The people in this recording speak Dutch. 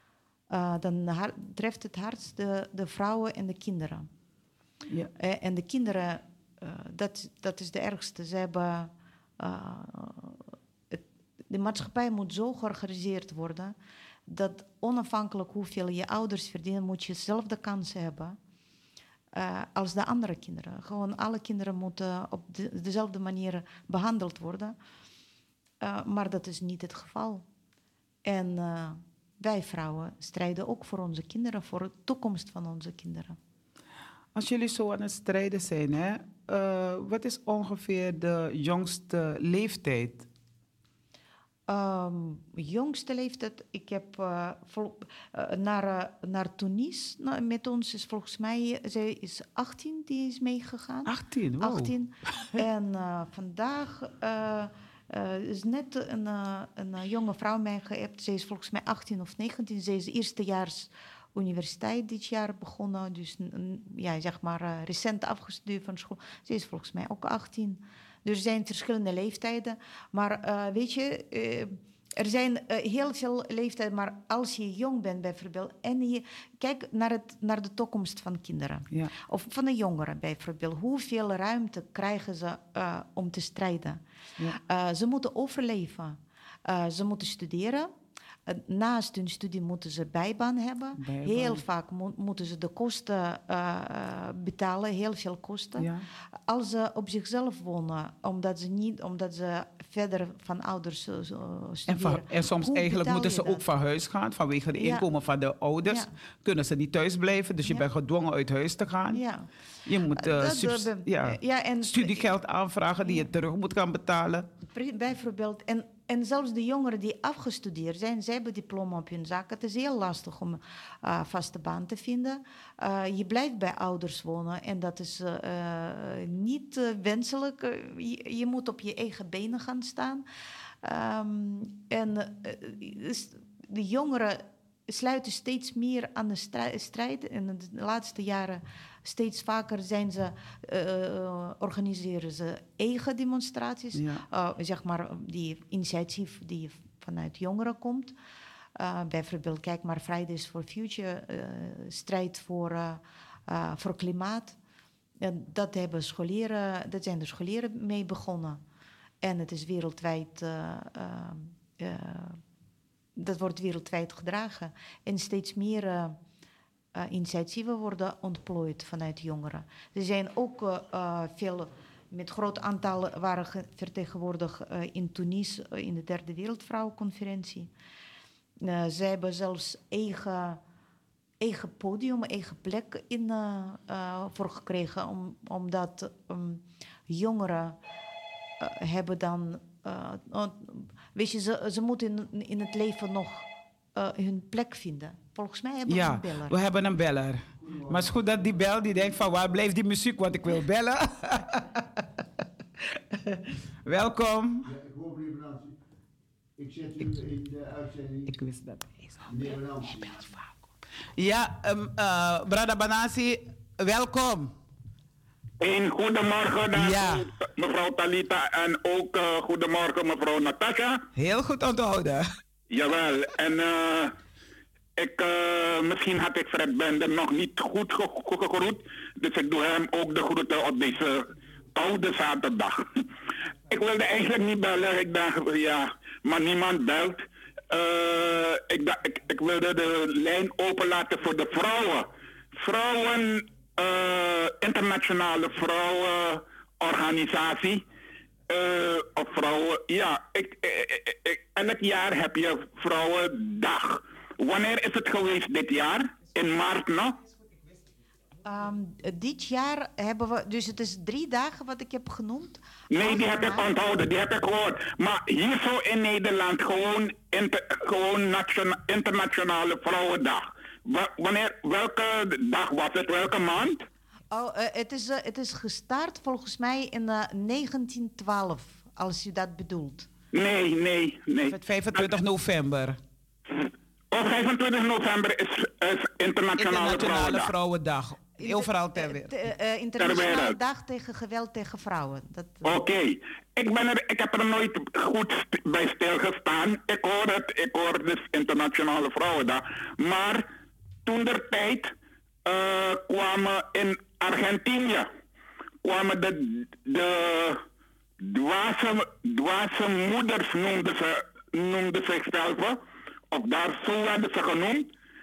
eh, dan har- treft het hardst de, de vrouwen en de kinderen. Ja. Eh, en de kinderen, eh, dat, dat is de ergste. Ze hebben, het, de maatschappij moet zo georganiseerd worden dat onafhankelijk hoeveel je ouders verdienen, moet je zelf de kansen hebben als de andere kinderen. Gewoon alle kinderen moeten op de, dezelfde manier behandeld worden. Maar dat is niet het geval. En wij vrouwen strijden ook voor onze kinderen, voor de toekomst van onze kinderen. Als jullie zo aan het strijden zijn, hè, eh, wat is ongeveer de jongste leeftijd? Ehm, jongste leeftijd, ik heb eh, vol- eh, naar, naar Tunis nou, met ons is volgens mij, zij is 18, die is meegegaan. 18, wow. 18. en vandaag eh, eh, is net een, eh, een eh, jonge vrouw mij geappt. Ze is volgens mij 18 of 19. Ze is eerstejaars universiteit dit jaar begonnen. Dus ja, zeg maar recent afgestudeerd van school. Ze is volgens mij ook 18. Dus er zijn verschillende leeftijden. Maar weet je... er zijn eh, heel veel leeftijden, maar als je jong bent bijvoorbeeld... en je kijk naar, het, naar de toekomst van kinderen. Ja. Of van de jongeren bijvoorbeeld. Hoeveel ruimte krijgen ze eh, om te strijden? Ja. Eh, ze moeten overleven. Ze moeten studeren. Naast hun studie moeten ze bijbaan hebben. Bijbaan. Heel vaak mo- moeten ze de kosten eh, eh, betalen, heel veel kosten. Ja. Als ze op zichzelf wonen, omdat ze, niet, omdat ze verder van ouders eh, En, studeren. van- en soms Hoe eigenlijk moeten ze dat? ook van huis gaan. Vanwege de Ja. inkomen van de ouders Ja. kunnen ze niet thuis blijven. Dus je bent gedwongen uit huis te gaan. Ja. Je moet ja, en studiegeld aanvragen die je terug moet gaan betalen. Bijvoorbeeld, en, en zelfs de jongeren die afgestudeerd zijn, zij hebben diploma op hun zak. Het is heel lastig om uh, vaste baan te vinden. Uh, je blijft bij ouders wonen en dat is uh, niet wenselijk. Je, moet op je eigen benen gaan staan. Um, en de jongeren sluiten steeds meer aan de strijd. In de laatste jaren steeds vaker zijn ze, uh, organiseren ze eigen demonstraties. Ja. Uh, zeg maar die initiatief die vanuit jongeren komt. Bijvoorbeeld, kijk maar, Fridays for Future, strijd voor, voor klimaat. En dat, hebben scholieren, dat zijn de scholieren mee begonnen. En het is wereldwijd dat wordt wereldwijd gedragen. En steeds meer uh, uh, initiatieven worden ontplooid vanuit jongeren. Er zijn ook uh, veel, met groot aantal waren vertegenwoordigd in Tunis in de Derde Wereldvrouwenconferentie. zij hebben zelfs eigen, eigen podium, eigen plek in, voor gekregen, om, omdat um, jongeren hebben dan weet je, ze, ze moeten in, in het leven nog hun plek vinden. Volgens mij hebben ja, we een beller. we hebben een beller. Maar het is goed dat die bel die denkt van waar blijft die muziek, want ik wil bellen. Welkom. Ja, ik hoor meneer. Ik zet u in de uitzending. Ik wist dat. Meneer. Ja, um, uh, Brada Banasi, welkom. Een goedemorgen naar Ja. mevrouw Talita en ook uh, goedemorgen mevrouw Natasha. Heel goed onthouden. Jawel, en uh, ik, uh, misschien had ik Fred Bender nog niet goed ge ge gegroet, dus ik doe hem ook de groeten op deze koude zaterdag. ik wilde eigenlijk niet bellen, ik dacht ja, maar niemand belt. Eh, ik, ik, wilde de lijn openlaten voor de vrouwen. Vrouwen, eh, internationale vrouwenorganisatie. Eh, of vrouwen, ja. Ik, ik, ik- elk jaar heb je Vrouwendag. Wanneer is het geweest dit jaar? In maart nog? Ehm, dit jaar hebben we, dus het is drie dagen wat ik heb genoemd. Nee, die heb ik onthouden, die heb ik gehoord. Maar hier zo in Nederland gewoon, inter- gewoon nationa- internationale vrouwendag. Wa- wanneer, welke dag was het? Welke maand? Oh, eh, het, is, eh, het is gestart volgens mij in eh, 1912, als u dat bedoelt. Nee, nee, nee. Het 25 november. Op 25 november is, is Internationale, Internationale Vrouwendag. Vrouwendag. Overal ter Eh, wereld. te- eh, internationale wereld. dag tegen geweld tegen vrouwen. Dat, Oké, ik, ben er, ik heb er nooit goed st- bij stilgestaan. Ik hoor het, ik hoor dus Internationale Vrouwendag. Maar toen der tijd eh, kwamen in Argentinië kwamen de, de dwaze, dwaze moeders noemden ze, noemden zichzelf. Of daar zo werden ze genoemd.